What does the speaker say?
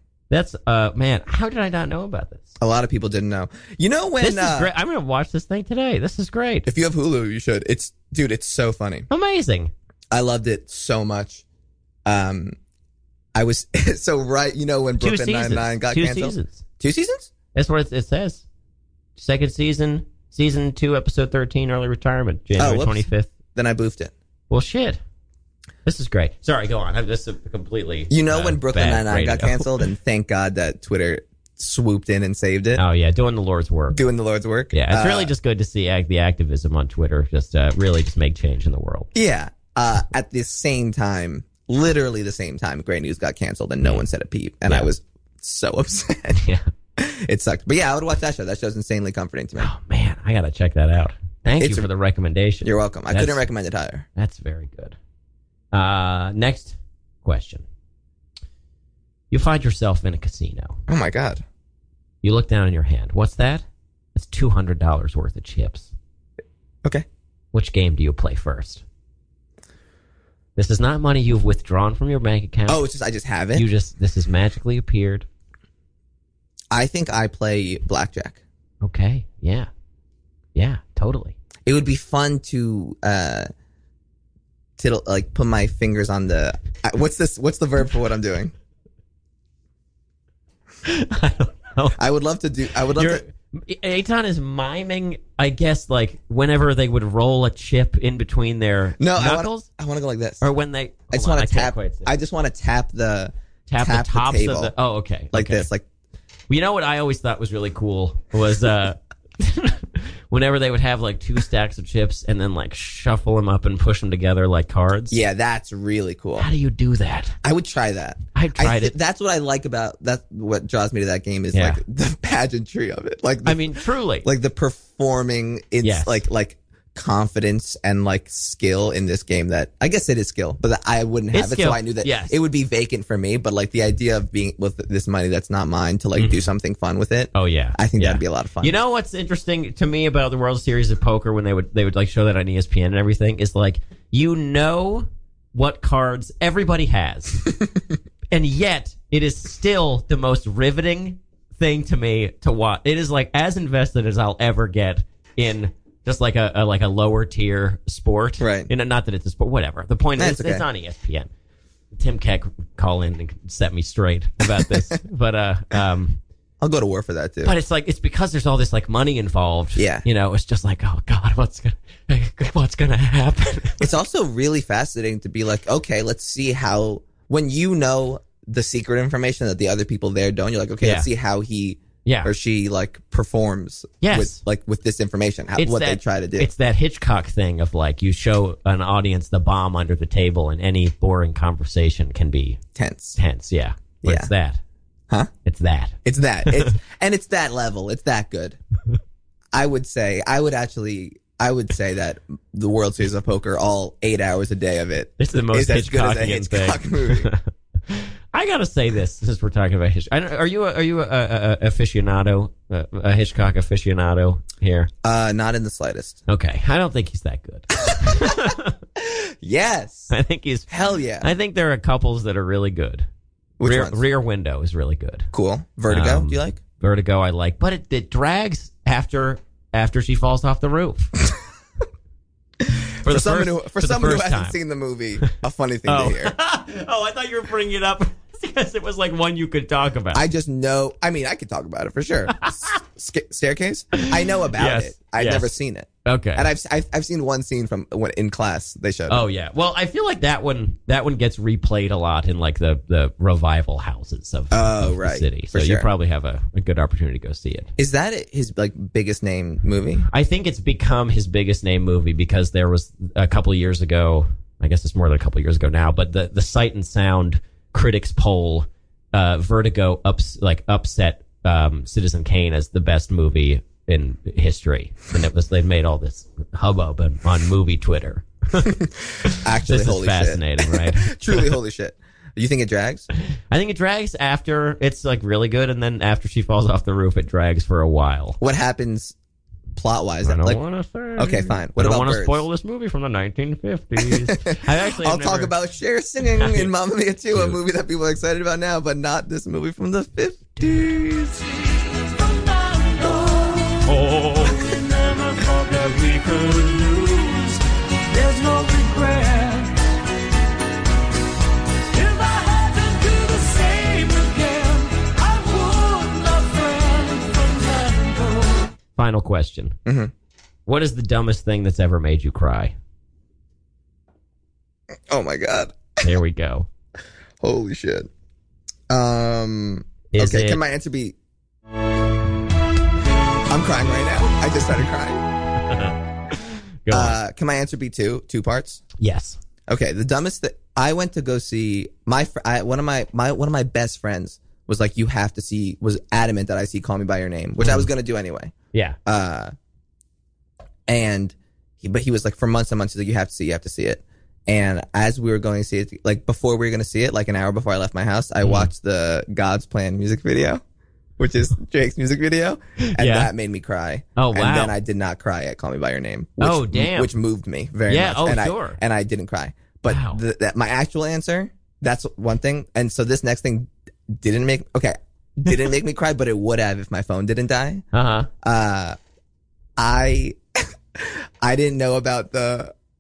That's, uh, man, how did I not know about this? A lot of people didn't know. You know when. this uh, is great. I'm going to watch this thing today. This is great. If you have Hulu, you should. It's dude, it's so funny. Amazing. I loved it so much. Um, I was so right. You know when Two Brooklyn Nine Nine seasons. got Two canceled. seasons. Two seasons. That's what it, it says. Second season, season two, episode 13, early retirement, January Oh, whoops. 25th. Then I boofed it. Well, shit. This is great. Sorry, go on. I'm just uh, completely. You know uh, when Brooklyn bad Nine Nine got radio. canceled, and thank God that Twitter swooped in and saved it, Oh, yeah. Doing the Lord's work. doing the Lord's work. yeah. It's Uh, really just good to see act, the activism on Twitter just uh, really just make change in the world. Yeah. Uh, at the same time, literally the same time, Great News got canceled and no one said a peep. And I was so upset. Mm. Yeah. it sucked. But yeah, I would watch that show. That show's insanely comforting to me. Oh, Man, I got to check that out. Thank It's you a- for the recommendation. You're welcome. I That's- couldn't recommend it higher. That's very good. Uh, next question. You find yourself in a casino. Oh my God. You look down in your hand. What's that? It's two hundred dollars worth of chips. Okay. Which game do you play first? This is not money you've withdrawn from your bank account. Oh, it's just, I just have it. you just this has magically appeared. I think I play blackjack. Okay. Yeah. Yeah. Totally. It would be fun to, uh, tiddle, like put my fingers on the, I- what's this, what's the verb for what I'm doing? I don't know. I would Oh, love to do, I would love You're to, Aton is miming, I guess, like whenever they would roll a chip in between their No, I knuckles, want I want to go like this. or when they I just hold on, want to I can't tap. quite see. I just want to tap the tap, the tops table of the. Oh, okay. like okay. this, like You know what I always thought was really cool was uh, whenever they would have like two stacks of chips and then like shuffle them up and push them together like cards. yeah, that's really cool. How do you do that? I would try that. I tried thi- it. That's what I like about that's what draws me to that game is Yeah. like the pageantry of it. Like the, I mean, truly. like the performing. It's Yes. like like confidence and like skill in this game that I guess it is skill, but that I wouldn't have It's it. So skill, I knew that yes. it would be vacant for me. But like the idea of being with this money that's not mine to like do something fun with it. Mm-hmm. Oh yeah, I think that'd be a lot of fun. You know what's interesting to me about the World Series of Poker when they would they would like show that on E ESPN and everything is like you know what cards everybody has, and yet it is still the most riveting thing to me to watch. It is like as invested as I'll ever get in just like a, a like a lower tier sport, right? And not that it's a sport, whatever. The point is That's okay. it's on E ESPN. Tim Keck call in and set me straight about this, but uh, um, I'll go to war for that too. but it's like it's because there's all this like money involved. Yeah. you know, it's just like oh god, what's gonna what's gonna happen? it's also really fascinating to be like, okay, let's see how when you know the secret information that the other people there don't, you're like, okay, Yeah. let's see how he Yeah. or she like performs Yes. with like with this information, how, It's what they that- try to do. It's that Hitchcock thing of like you show an audience the bomb under the table, and any boring conversation can be tense. Tense, yeah. But It's that, huh? It's that. It's that. It's and it's that level. It's that good. I would say I would actually I would say that the World Series of Poker, all eight hours a day of it, It's the most is as good as a Hitchcockian Hitchcock thing. movie. I gotta say this since we're talking about Hitchcock. I don't- Are you a, are you a, a, a aficionado, a, a Hitchcock aficionado here? Uh, not in the slightest. Okay, I don't think he's that good. Yes. I think he's hell yeah. I think there are couples that are really good. Which rear, ones? rear Window is really good. Cool. Vertigo, Um, do you like? Vertigo, I like, but it, it drags after after she falls off the roof. For, the someone first- who for, the someone who first hasn't time. seen the movie, a funny thing Oh. to hear. oh, I thought you were bringing it up because it was like one you could talk about. I just know. I mean, I could talk about it for sure. S- sca- staircase. I know about Yes, it. I've yes. never seen it. Okay. And I've, I've I've seen one scene from when in class they showed. Oh it. yeah. Well, I feel like that one that one gets replayed a lot in like the the revival houses of, Oh, of the right. city. So For you sure. probably have a, a good opportunity to go see it. Is that his like biggest name movie? I think it's become his biggest name movie because there was a couple of years ago. I guess it's more than a couple of years ago now, but the the Sight and Sound critics poll, uh, Vertigo ups like upset um, Citizen Kane as the best movie in history, and it was they made all this hubbub on, on movie Twitter. Actually, this holy is fascinating, shit. right? Truly, holy shit. You think it drags? I think it drags after it's like really good, and then after she falls off the roof, it drags for a while. What happens plot wise? I don't like, want to say. Okay, fine. I What don't about wanna birds? spoil this movie from the 1950s. I actually I'll have talk never- about Cher singing in Mamma Mia 2, a Dude. movie that people are excited about now, but not this movie from the 50s. Oh. Never thought that we could lose. There's no regret. If I had to do the same again, I would, my friend Fernando. Final question. Mm-hmm. What is the dumbest thing that's ever made you cry? Oh my god. There we go. Holy shit. Um Is okay, it- can my answer be I'm crying right now. I just started crying. Go on. uh can my answer be two two parts? Yes. Okay, the dumbest that I went to go see my fr- I, one of my my one of my best friends was like you have to see was adamant that I see Call Me by Your Name, which I Mm. was going to do anyway. Yeah. Uh, and he, but he was like for months and months he's like you have to see it, you have to see it. And as we were going to see it, like before we were going to see it, like an hour before I left my house, I Mhm. watched the God's Plan music video, which is Drake's music video, and Yeah. that made me cry. Oh, wow. And then I did not cry at Call Me by Your Name. Which, Oh, damn. Which moved me very Yeah, much. oh, and sure. I, and I didn't cry. But Wow. th- that my actual answer, that's one thing. And so this next thing didn't make okay, didn't make me cry, but it would have if my phone didn't die. Uh-huh. Uh I I didn't know about the